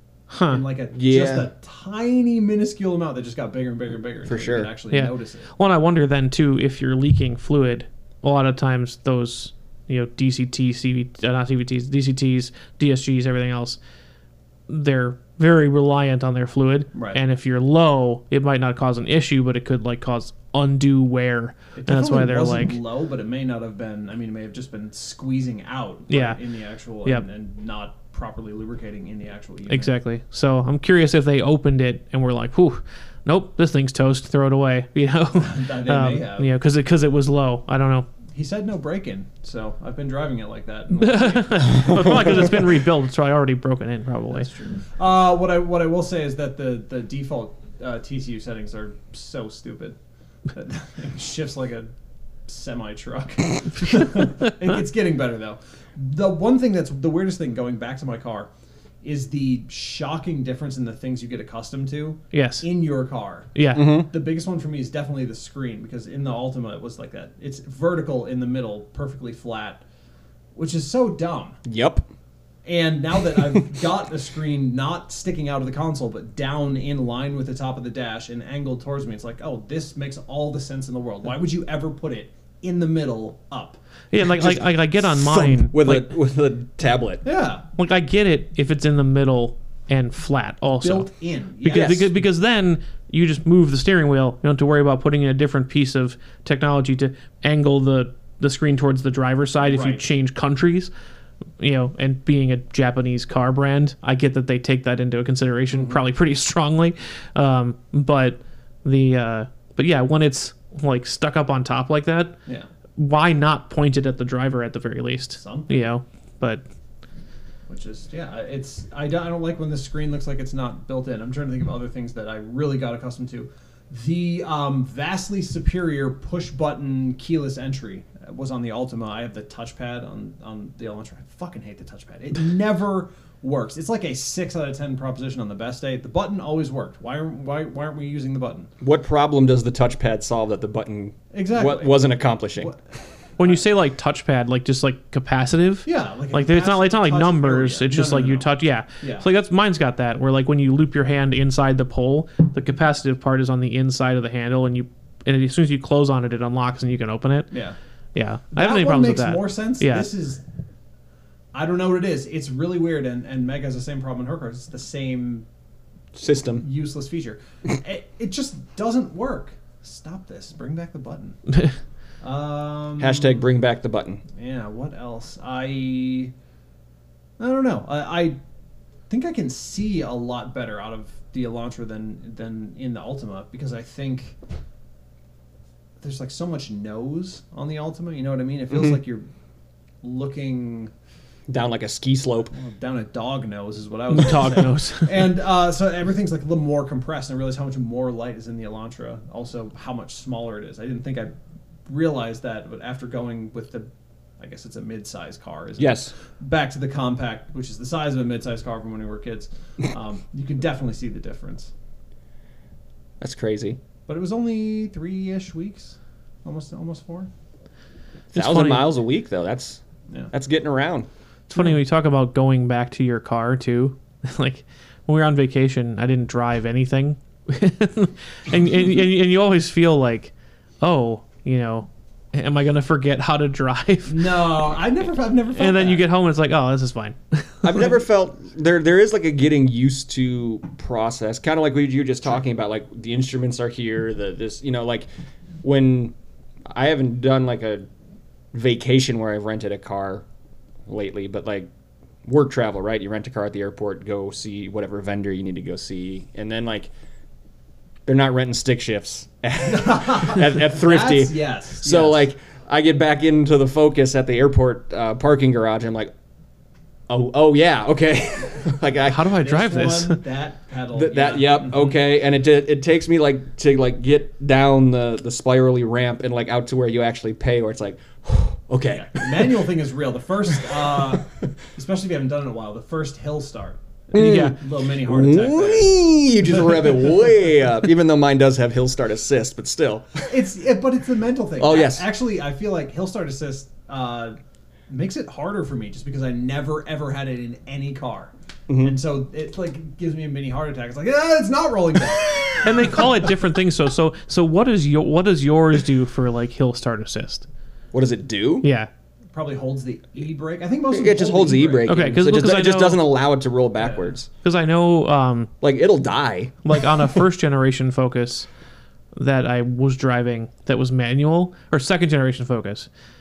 Huh. In like a just Yeah. a tiny minuscule amount that just got bigger and bigger and bigger. For sure. could actually Yeah. notice it. Well, and I wonder then too if you're leaking fluid. A lot of times those, you know, DCT, CV, uh, not CVTs, DCTs, DSGs, everything else, they're very reliant on their fluid. Right. And if you're low, it might not cause an issue, but it could like cause undue wear. It and that's why definitely they're like wasn't low, but it may not have been. I mean, it may have just been squeezing out. right, Yeah. In the actual, Yep. and, and not properly lubricating in the actual. Unit. Exactly. So I'm curious if they opened it and were like, "Whew, nope, this thing's toast. Throw it away." You know, They may um, have. you know, because it because it was low. I don't know. He said no break-in, so I've been driving it like that. But probably because it's been rebuilt. It's probably already broken in. Probably. Uh, what I what I will say is that the the default uh, TCU settings are so stupid. It shifts like a semi truck. it, it's getting better though. The one thing that's the weirdest thing going back to my car is the shocking difference in the things you get accustomed to Yes. in your car. Yeah. Mm-hmm. The biggest one for me is definitely the screen because in the Altima it was like that. It's vertical in the middle, perfectly flat, which is so dumb. yep. And now that I've got the screen not sticking out of the console, but down in line with the top of the dash and angled towards me, it's like, oh, this makes all the sense in the world. Why would you ever put it in the middle up? Yeah. Like like, like I get on mine. Thump with like, a with a tablet. Yeah. like I get it if it's in the middle and flat also. Built in. Yes. Because, because, because then you just move the steering wheel. You don't have to worry about putting in a different piece of technology to angle the, the screen towards the driver's side if you Right. change countries. You know, and being a Japanese car brand, I get that they take that into consideration Mm-hmm. probably pretty strongly. Um, but the uh, but yeah, when it's like stuck up on top like that, yeah. why not point it at the driver at the very least? Something. You know, but which is yeah it's I don't, I don't like when the screen looks like it's not built in i'm trying to think of other things that i really got accustomed to the um, vastly superior push button keyless entry uh, was on the Ultima. I have the touchpad on on the Elantra. I fucking hate the touchpad. It never works. It's like a six out of ten proposition on the best day. The button always worked. Why are- why why aren't we using the button? What problem does the touchpad solve that the button Exactly. wa- wasn't accomplishing? When you say like touchpad, like just like capacitive. Yeah, like a Like it's not like it's not like touch numbers. area. It's No, just no, like no, you no. touch. Yeah. Yeah. So like that's mine's got that where like when you loop your hand inside the pole, the capacitive part is on the inside of the handle, and you and as soon as you close on it, it unlocks and you can open it. Yeah. Yeah. I That have any one problems makes with that. more sense. Yeah. This is. I don't know what it is. It's really weird, and and Meg has the same problem in her cards. It's the same System. useless feature. it, it just doesn't work. Stop this. Bring back the button. Um, Hashtag bring back the button. Yeah. What else? I. I don't know. I, I think I can see a lot better out of the Elantra than than in the Ultima because I think there's like so much nose on the Ultima. You know what I mean? It feels like you're looking Down like a ski slope. down a dog nose is what I was Dog saying. nose. and uh, so everything's like a little more compressed, and I realized how much more light is in the Elantra. Also, how much smaller it is. I didn't think I realized that, but after going with the, I guess it's a mid-size car, isn't Yes. it? Back to the compact, which is the size of a mid-size car from when we were kids. Um, you can definitely see the difference. That's crazy. But it was only three-ish weeks, almost almost four. It's Thousand funny. miles a week though. That's Yeah. that's getting around. It's funny when you talk about going back to your car too. like when we were on vacation, I didn't drive anything, and, and and and you always feel like, oh, you know, am I gonna forget how to drive? No, I never, I've never. felt And then you that. get home and it's like, oh, this is fine. I've never felt there. There is like a getting used to process, kind of like what you were just talking about. Like the instruments are here. The this, you know, like when I haven't done like a vacation where I've rented a car lately, but like work travel, right? You rent a car at the airport, go see whatever vendor you need to go see, and then like they're not renting stick shifts at, at Thrifty. That's, yes. So yes. like I get back into the focus at the airport uh, parking garage. I'm like, oh oh yeah okay, like I How do I Mm-hmm. drive this? one, that pedal. th- that yeah. Mm-hmm. yep Oh. okay, and it did, it takes me like to like get down the the spirally ramp and like out to where you actually pay where it's like okay The manual thing is real. The first, uh, especially if you haven't done it in a while, the first hill start. yeah. Little mini heart attack. there. Mm. Whee! you just rev it way up even though mine does have hill start assist but still It's it, but it's the mental thing. Oh, A- yes. Actually, I feel like hill start assist uh, makes it harder for me just because I never ever had it in any car, Mm-hmm. and so it like gives me a mini heart attack. It's like ah, it's not rolling back. And they call it different things. So so so what is your what does yours do for like hill start assist? what does it do Yeah. Probably holds the e brake. I think most. of them it just hold holds the e-brake. e-brake Okay, in, 'cause- so it just, because I it just know- doesn't allow it to roll backwards Because I know um, like it'll die like on a first generation focus that I was driving that was manual or second generation focus